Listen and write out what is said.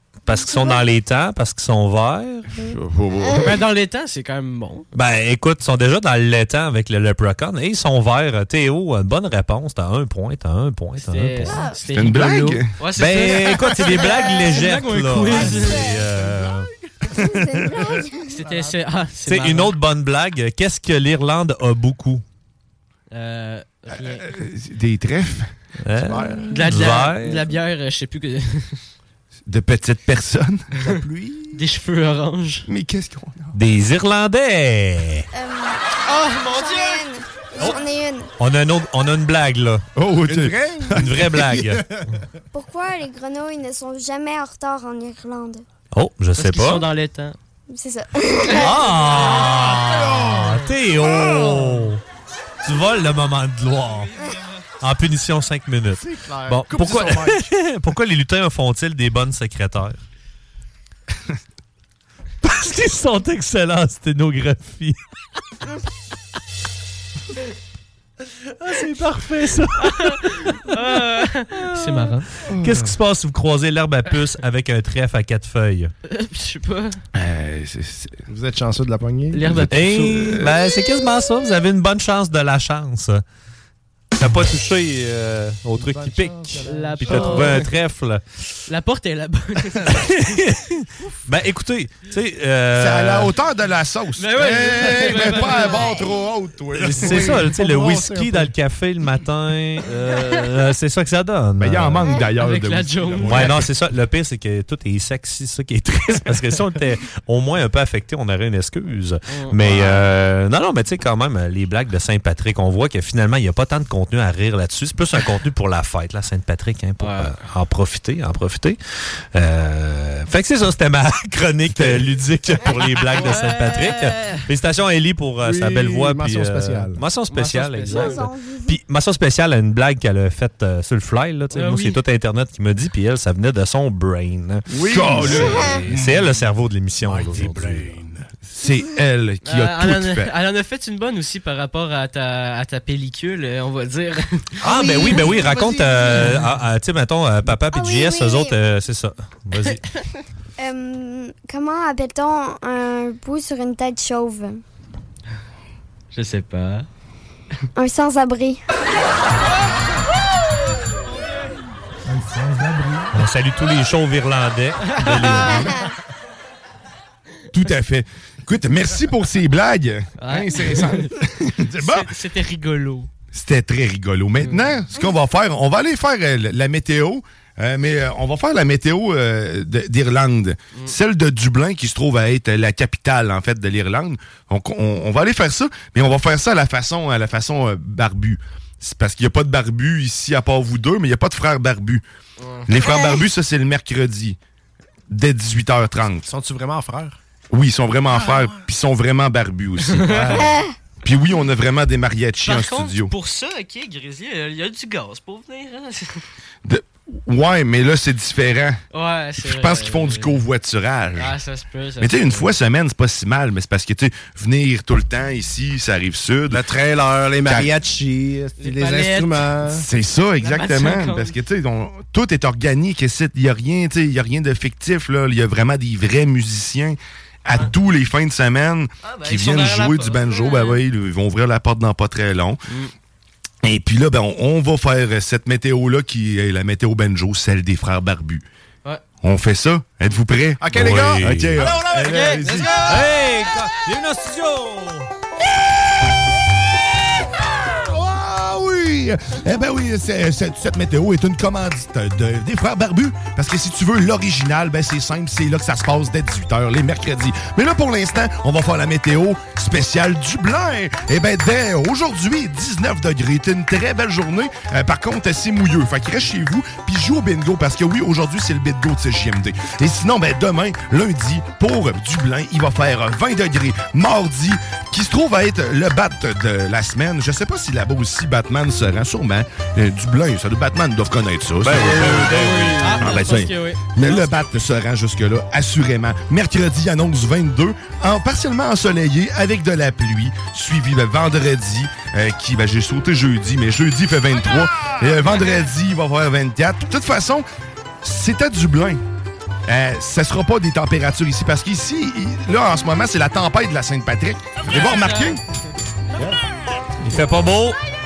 Parce qu'ils sont dans les temps, parce qu'ils sont verts. Mais Ben, dans les temps, c'est quand même bon. Ben écoute, ils sont déjà dans le temps avec le leprechaun et ils sont verts. Théo, euh, bonne réponse. T'as un point, t'as un point, t'as un C'était- point. c'était C'était une rigolo. blague? Ouais, c'est ben ça. écoute, c'est des blagues C'est une légères. blague ou un là. quiz? C'est, euh, C'était c'est- ah, c'est c'est marrant. une autre bonne blague. Qu'est-ce que l'Irlande a beaucoup? Euh, rien. Euh, Des trèfles. Hein? Euh, de, la, de la- Vert. de la bière, euh, je sais plus que. De petites personnes. Des cheveux orange. Mais qu'est-ce qu'on a Des Irlandais. Oh mon dieu! J'en ai une. On a, un autre- on a une blague, là. Oh, une vraie? Une vraie blague. Pourquoi les grenouilles ne sont jamais en retard en Irlande? Oh, je Parce sais qu'ils pas. sont dans les temps. C'est ça. Ah! Théo! Tu voles le moment de gloire. En punition 5 minutes. C'est clair. Bon, Coupe pourquoi, du sondage. pourquoi les lutins font-ils des bonnes secrétaires? Parce qu'ils sont excellents en sténographie. Ah, c'est parfait, ça! c'est marrant. Qu'est-ce qui se passe si vous croisez l'herbe à puce avec un trèfle à quatre feuilles? Euh, Je sais pas. Vous êtes chanceux de la poignée? L'herbe à puce. ben, c'est quasiment ça. Vous avez une bonne chance de la chance. T'as pas touché euh, au truc qui pique. La Puis t'as porte. trouvé un trèfle. La porte est là-bas. Ben, écoutez, tu sais. C'est à la Euh, hauteur de la sauce. Mais ouais, je- Hey, mais pas un bord trop haut, toi. là. c'est ça, tu sais, le whisky dans le café le matin, euh, c'est ça que ça donne. Mais il en manque d'ailleurs Avec de la whisky, là, jaune. moi. Ouais, non, c'est ça. Le pire, c'est que tout est sexy, c'est ça qui est triste. Parce que si on était au moins un peu affecté, on aurait une excuse. Mais euh, non, non, mais tu sais, quand même, les blagues de Saint-Patrick, on voit que finalement, il n'y a pas tant de contenu à rire là-dessus. C'est plus un contenu pour la fête, là, Saint-Patrick, hein, pour euh, en profiter, en profiter. Euh, fait que c'est ça, c'était ma chronique euh, ludique pour les blagues de Saint-Patrick. Félicitations à Ellie pour euh, sa Oui, belle voix. mention puis, euh, spéciale. Mention spéciale, Mention spéciale. exact. Puis, mention spéciale à une blague qu'elle a faite euh, sur le fly. Là, tu sais. Ah Moi, oui. c'est tout Internet qui m'a dit, puis elle, ça venait de son brain. Oui. C'est- C'est elle le cerveau de l'émission. aujourd'hui. C'est elle qui a Euh, tout elle, en a, fait. elle en a fait une bonne aussi par rapport à ta, à ta pellicule, euh, on va dire. Ah, ben oui, ben oui, raconte, euh, ah, ah, tu sais, mettons, euh, papa et JS, eux autres, euh, c'est ça. Vas-y. Euh, comment appelle-t-on un bout sur une tête chauve? Je sais pas. Un sans-abri. On salue tous les chauves irlandais. Tout à fait. Écoute, merci pour ces blagues. Hein, c'est- ça- C'est bon. Ah, C'est- C'était rigolo. C'était très rigolo. Maintenant, ce qu'on va faire, on va aller faire euh, la- la météo, euh, mais euh, on va faire la météo euh, de- d'Irlande. Celle de Dublin, qui se trouve à être la capitale, en fait, de l'Irlande. Donc, on, on va aller faire ça, mais on va faire ça à la façon, à la façon euh, barbu. C'est parce qu'il n'y a pas de barbu ici, à part vous deux, mais il n'y a pas de frères barbus. Les frères barbus, ça, c'est le mercredi, dès 18h30. Sont-tu vraiment frères? Oui, ils sont vraiment Ah. frères, puis ils sont vraiment barbus aussi. Puis oui, on a vraiment des mariachis Par en contre, studio. pour ça, OK, Grésier, euh, il y a du gaz pour venir. hein. De- Ouais, mais là, c'est différent. Ouais, c'est Je vrai, pense qu'ils font du covoiturage. Ah, ça se peut. ça mais tu sais, se une peut. fois semaine, c'est pas si mal, mais c'est parce que, tu sais, venir tout le temps ici, ça arrive sud. Le trailer, les mariachis, les, palettes. instruments. C'est ça, exactement. maçon. Parce que, tu sais, on- tout est organique ici. Il n'y a rien, tu sais, il y a rien de fictif, là. Il y a vraiment des vrais musiciens à tous les fins de semaine qui Ah. ben, ils sont viennent derrière la hein. jouer du banjo. Ben oui, ils vont ouvrir la porte dans pas très long. Mm. Et puis là, ben, on, on va faire euh, cette météo-là qui est la météo banjo, celle des frères barbus. Ouais. On fait ça? Êtes-vous prêts? OK, les gars. OK. Alors, là, Allez, OK, allez-y. let's go. Hey, bienvenue au studio! Ah oui! Eh ben oui, c'est- c'est- cette météo est une commandite de- des frères barbus. Parce que si tu veux l'original, ben c'est simple, c'est là que ça se passe dès 18h, les mercredis. Mais là, pour l'instant, on va faire la météo spéciale Dublin. Eh ben, dès aujourd'hui, 19 degrés. C'est une très belle journée. Euh, par contre, c'est mouilleux. Fait que reste chez vous, puis joue au bingo. Parce que oui, aujourd'hui, c'est le bingo de CJMD. Et sinon, ben demain, lundi, pour Dublin, il va faire 20 degrés. Mardi, qui se trouve à être le bat de la semaine. Je sais pas si là-bas aussi Batman se rend, sûrement. Euh, Dublin, ça, doit- Batman doivent connaître ça. ça. Ah, ben, je pense tiens. que oui. Mais le bat se rend jusque-là, assurément. Mercredi annonce 22, en partiellement ensoleillé avec de la pluie, suivi le vendredi, euh, qui, ben, j'ai sauté jeudi, mais jeudi fait 23. Et euh, vendredi, il va faire 24. De toute façon, c'est à Dublin. euh, ça sera pas des températures ici. Parce qu'ici, il- là, en ce moment, c'est la tempête de la Sainte-Patrick. Vous avez remarqué? Il fait pas beau.